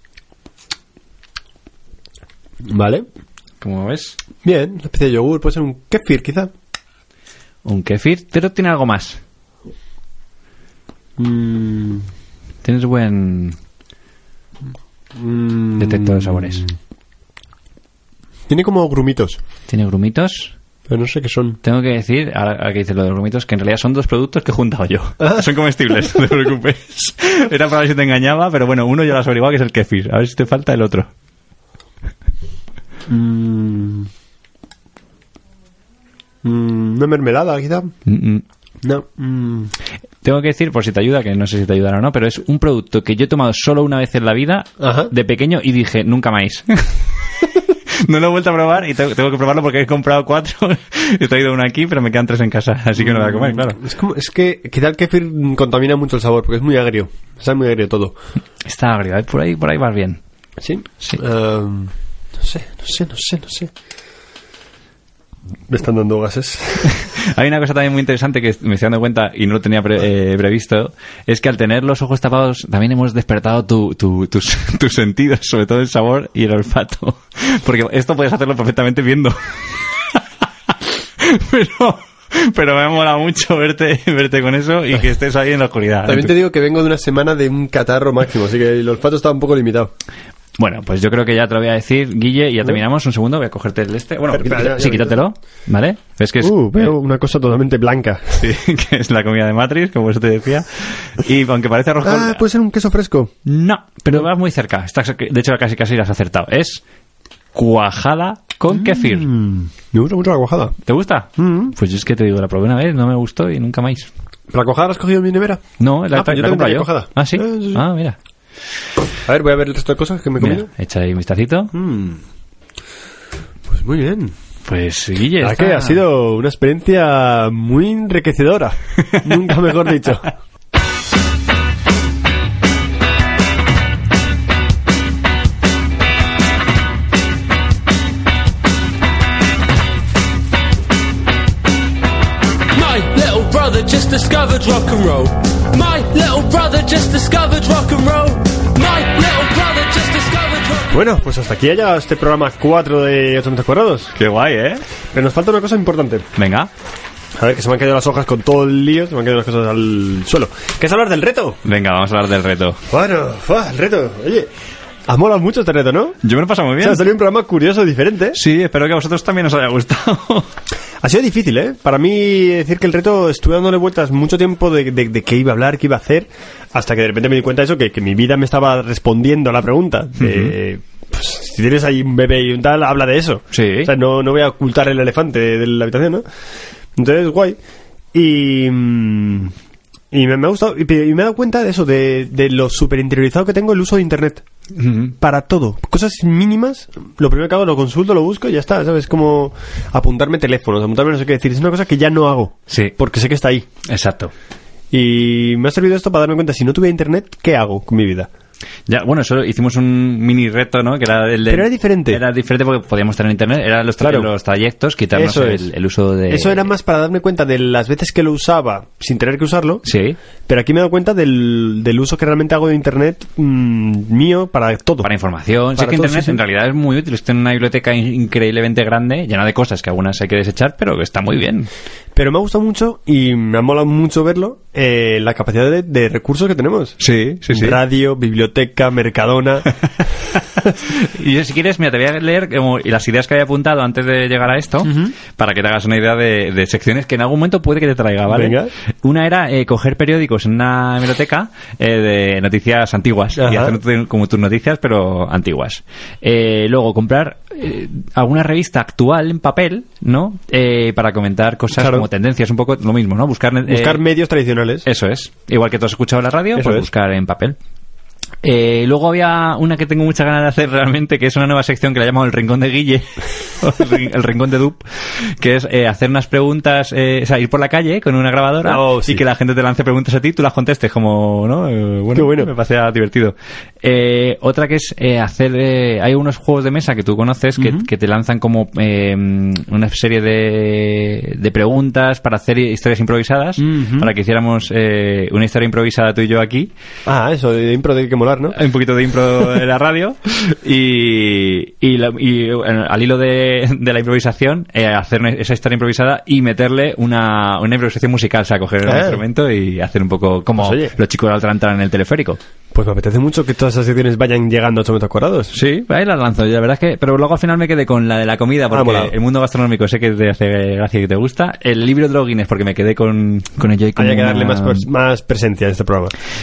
Vale. Como ves, Bien, una especie de yogur, puede ser un kefir quizá. un kefir. Pero tiene algo más. Mm, Tienes buen mm, detector de sabores. Tiene como grumitos, Tiene grumitos. pero no sé qué son. Tengo que decir, ahora, ahora que dices lo de los grumitos, que en realidad son dos productos que he juntado yo. Son comestibles, no te preocupes. Era para ver si te engañaba, pero bueno, uno ya lo has averiguado que es el kefir. A ver si te falta el otro. Mm, mm, una mermelada quizá. Mm, mm. No. mm, Tengo que decir, por si te ayuda, que no sé si te ayudará o no, pero es un producto que yo he tomado solo una vez en la vida, Ajá. de pequeño, y dije, nunca más. No lo he vuelto a probar y te- tengo que probarlo porque he comprado cuatro. He traído una aquí, pero me quedan tres en casa, así que no la voy a comer, claro. Es, como- es que quizá el kefir mm, contamina mucho el sabor porque es muy agrio. Está muy agrio todo. Está agrio, ¿eh? por ahí, por ahí vas bien. ¿Sí? Sí. Em, no sé, no sé, no sé, no sé. Me están dando gases. Hay una cosa también muy interesante que me estoy dando cuenta y no lo tenía pre- eh, previsto, es que al tener los ojos tapados también hemos despertado tu- tu- tus, tus sentidos, sobre todo el sabor y el olfato. Porque esto puedes hacerlo perfectamente viendo. Pero, pero me mola mucho verte, verte con eso y que estés ahí en la oscuridad. También te digo que vengo de una semana de un catarro máximo, así que el olfato está un poco limitado. Bueno, pues yo creo que ya te lo voy a decir, Guille, y ya terminamos. Un segundo, voy a cogerte el este. Bueno, Espera, ya, ya sí, lo quítatelo, ¿vale? Es que es, Uh, veo una cosa totalmente blanca. sí, que es la comida de Matrix, como te decía. Y aunque parece rojo... Ah, puede ser un queso fresco. No, pero vas muy cerca. Estás- de hecho, casi casi la has acertado. Es cuajada con kefir. Me gusta mucho la cuajada. ¿Te gusta? Mm. Pues yo es que te digo, la probé una vez, no me gustó y nunca más. ¿La cuajada la has cogido en mi nevera? No, la, Ah, pues yo la también compro tenía yo. cuajada. Ah, ¿sí? Eh, sí, sí. Ah, mira. A ver, voy a ver el resto de cosas que me he Mira, comido. echa ahí un vistacito. Mm. Pues muy bien. Pues, Guille, La está- Ah, que ha sido una experiencia muy enriquecedora. Nunca mejor dicho. My little brother just discovered rock and roll. My little brother just discovered rock and roll. My little brother just discovered rock and roll. Bueno, pues hasta aquí ha llegado este programa 4 de 8 metros cuadrados. Qué guay, ¿eh? Pero nos falta una cosa importante. Venga. A ver, que se me han caído las hojas con todo el lío, se me han caído las cosas al suelo. ¿Qué es hablar del reto? Venga, vamos a hablar del reto. Bueno, el reto. Oye, has molado mucho este reto, ¿no? Yo me lo he pasado muy O bien. sea, ha salido un programa curioso, diferente. Sí, espero que a vosotros también os haya gustado. Ha sido difícil, ¿eh? Para mí decir que el reto estuve dándole vueltas mucho tiempo de, de- de qué iba a hablar, qué iba a hacer, hasta que de repente me di cuenta de eso, que, que mi vida me estaba respondiendo a la pregunta. de, pues, si tienes ahí un bebé y un tal, habla de eso. Sí. O sea, no, no voy a ocultar el elefante de, de la habitación, ¿no? Entonces, guay. Y... mm, Y me, me ha gustado, y, pe- y me he dado cuenta de eso, de, de lo super interiorizado que tengo el uso de Internet. Para todo. Cosas mínimas, lo primero que hago, lo consulto, lo busco y ya está, ¿sabes? Como apuntarme teléfonos, apuntarme no sé qué decir. Es una cosa que ya no hago. Sí. Porque sé que está ahí. Exacto. Y me ha servido esto para darme cuenta, si no tuviera Internet, ¿qué hago con mi vida? Ya, bueno, eso hicimos un mini reto, ¿no? Que era el de- Pero era diferente. Era diferente porque podíamos tener internet, eran los, tra- Claro. los trayectos, quitarnos Eso es. el, el uso de... Eso era más para darme cuenta de las veces que lo usaba sin tener que usarlo. Sí, Pero aquí me he dado cuenta del, del uso que realmente hago de Internet mm, mío para todo. para información. Sí Para que todo, internet sí, sí. en realidad es muy útil. Está en una biblioteca in- increíblemente grande, llena de cosas que algunas hay que desechar, pero que está muy bien. Pero me ha gustado mucho y me ha molado mucho verlo eh, la capacidad de, de recursos que tenemos. Sí, Radio, biblioteca, Mercadona. Y yo, si quieres, mira, te voy a leer como las ideas que había apuntado antes de llegar a esto, para que te hagas una idea de, de secciones que en algún momento puede que te traiga, ¿vale? Venga. Una era eh, coger periódicos en una biblioteca de noticias antiguas y Ajá. hacer tu- como tus noticias, pero antiguas. Eh, luego, comprar eh, alguna revista actual en papel, ¿no? Eh, para comentar cosas Claro. como tendencias, un poco lo mismo, ¿no? Buscar, eh, Buscar medios tradicionales. eso es. Igual que tú has escuchado en la radio, Eso pues es. buscar en papel. Eh, luego había una que tengo muchas ganas de hacer realmente, que es una nueva sección que la he llamado El Rincón de Guille, o el, rin- el Rincón de Dup, que es eh, hacer unas preguntas, eh, o sea, ir por la calle con una grabadora Oh, y sí. que la gente te lance preguntas a ti y tú las contestes, como, ¿no? Eh, bueno, Qué bueno. me parecía divertido. Eh, otra que es eh, hacer, eh, hay unos juegos de mesa que tú conoces que, que te lanzan como eh, una serie de, de preguntas para hacer historias improvisadas, para que hiciéramos eh, una historia improvisada tú y yo aquí Ah, eso de impro tiene que molar, ¿no? un poquito de impro de la radio y, y, la- y, eh, al hilo de, de la improvisación eh, hacer una- esa historia improvisada y meterle una, una improvisación musical, o sea, coger un Ah. instrumento y hacer un poco como Pues oye. los chicos de la Alcántara en el teleférico. Pues me apetece mucho que todas esas secciones vayan llegando a 8 metros cuadrados. Sí, ahí la lanzo, yo, la verdad es que... Pero luego al final me quedé con la de la comida, Ah, porque molado. el mundo gastronómico sé que te hace gracia y que te gusta. El libro de Droguines, porque me quedé con, con ello y con Hay que darle una- más, pers- más presencia a este programa.